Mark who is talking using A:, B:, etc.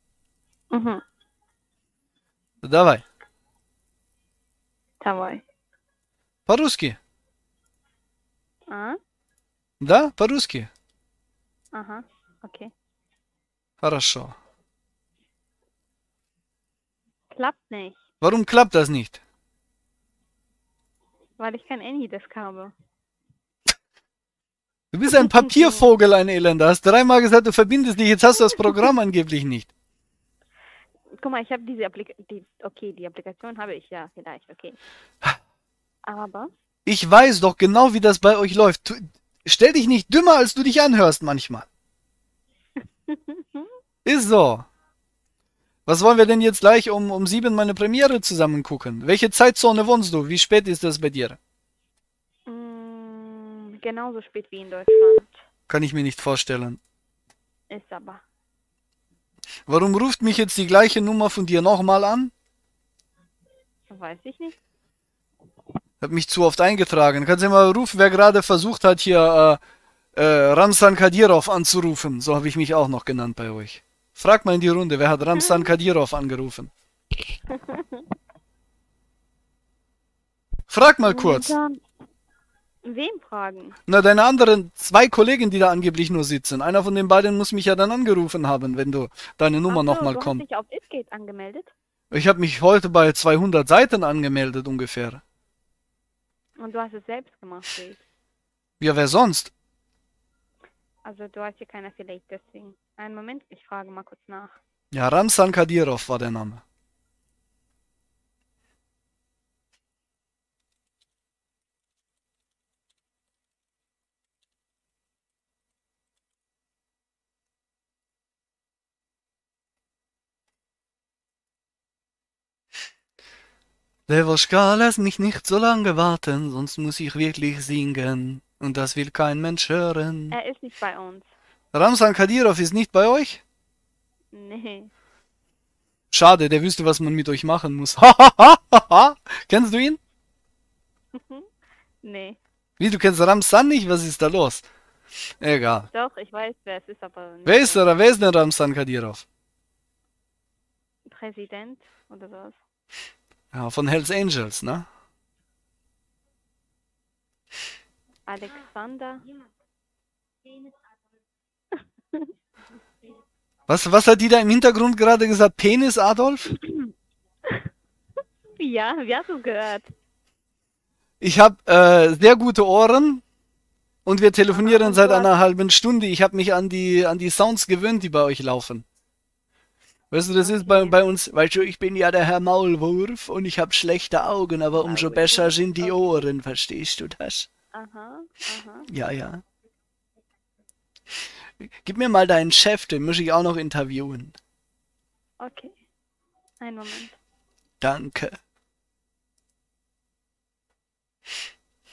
A: Mhm.
B: Давай.
A: Давай.
B: По-русски.
A: А?
B: Да, по-русски.
A: Ага, окей.
B: Хорошо.
A: Klappt nicht,
B: Warum klappt das nicht?
A: weil ich kein Anydesk habe.
B: Du bist ein Papiervogel, ein Elender. Hast dreimal gesagt, du verbindest dich. Jetzt hast du das Programm angeblich nicht.
A: Guck mal, ich habe diese Applikation. Die, okay, die Applikation habe ich ja vielleicht. Okay. Aber
B: Ich weiß doch genau, wie das bei euch läuft. Tu, stell dich nicht dümmer, als du dich anhörst manchmal. Ist so. Was wollen wir denn jetzt gleich um, um sieben meine Premiere zusammen gucken? Welche Zeitzone wohnst du? Wie spät ist das bei dir?
A: mh, genauso spät wie in Deutschland
B: Kann ich mir nicht vorstellen.
A: ist aber.
B: Warum ruft mich jetzt die gleiche Nummer von dir nochmal an?
A: Weiß ich nicht.
B: Hab mich zu oft eingetragen. Kannst du mal rufen, wer gerade versucht hat, hier äh, äh, Ramsan Kadirov anzurufen? So habe ich mich auch noch genannt bei euch. Frag mal in die Runde, wer hat Ramsan Kadirov angerufen? Frag mal kurz.
A: Wem fragen?
B: Na, deine anderen zwei Kollegen, die da angeblich nur sitzen. Einer von den beiden muss mich ja dann angerufen haben, wenn du deine Nummer
A: so,
B: nochmal
A: du
B: kommt.
A: hast dich auf Itgate angemeldet
B: Ich habe mich heute bei 200 Seiten angemeldet ungefähr.
A: und du hast es selbst gemacht, ich.
B: Ja, wer sonst?
A: Also du hast hier kein Affiliate, deswegen. Einen Moment, ich frage mal kurz nach.
B: Ja, Ramsan Kadirov war der Name. Devoschka, lass mich nicht so lange warten, sonst muss ich wirklich singen. Und das will kein Mensch hören.
A: Er ist nicht bei uns.
B: Ramsan Kadirov ist nicht bei euch?
A: Nee.
B: Schade, der wüsste, was man mit euch machen muss. Kennst du ihn?
A: Nee.
B: Wie, du kennst Ramsan nicht? Was ist da los? Egal.
A: Doch, ich weiß, wer es ist, aber nicht
B: Wer ist wer ist denn Ramsan Kadirov?
A: Präsident oder sowas.
B: Ja, von Hells Angels, ne?
A: Alexander.
B: Was, was hat die da im Hintergrund gerade gesagt? Penis Adolf?
A: Ja, wie hast du gehört?
B: Ich habe äh, sehr gute Ohren und wir telefonieren
A: und
B: seit
A: hast-
B: einer halben Stunde. Ich habe mich an die, an die Sounds gewöhnt, die bei euch laufen. Weißt du, das ist bei,
A: Okay.
B: bei uns, weißt du, ich bin ja der Herr Maulwurf und ich habe schlechte Augen, aber umso
A: Maulwurf,
B: besser sind die
A: okay.
B: Ohren, verstehst du das?
A: Aha, aha.
B: Ja, ja. Gib mir mal deinen Chef, den muss ich auch noch interviewen.
A: Okay. Einen Moment.
B: Danke.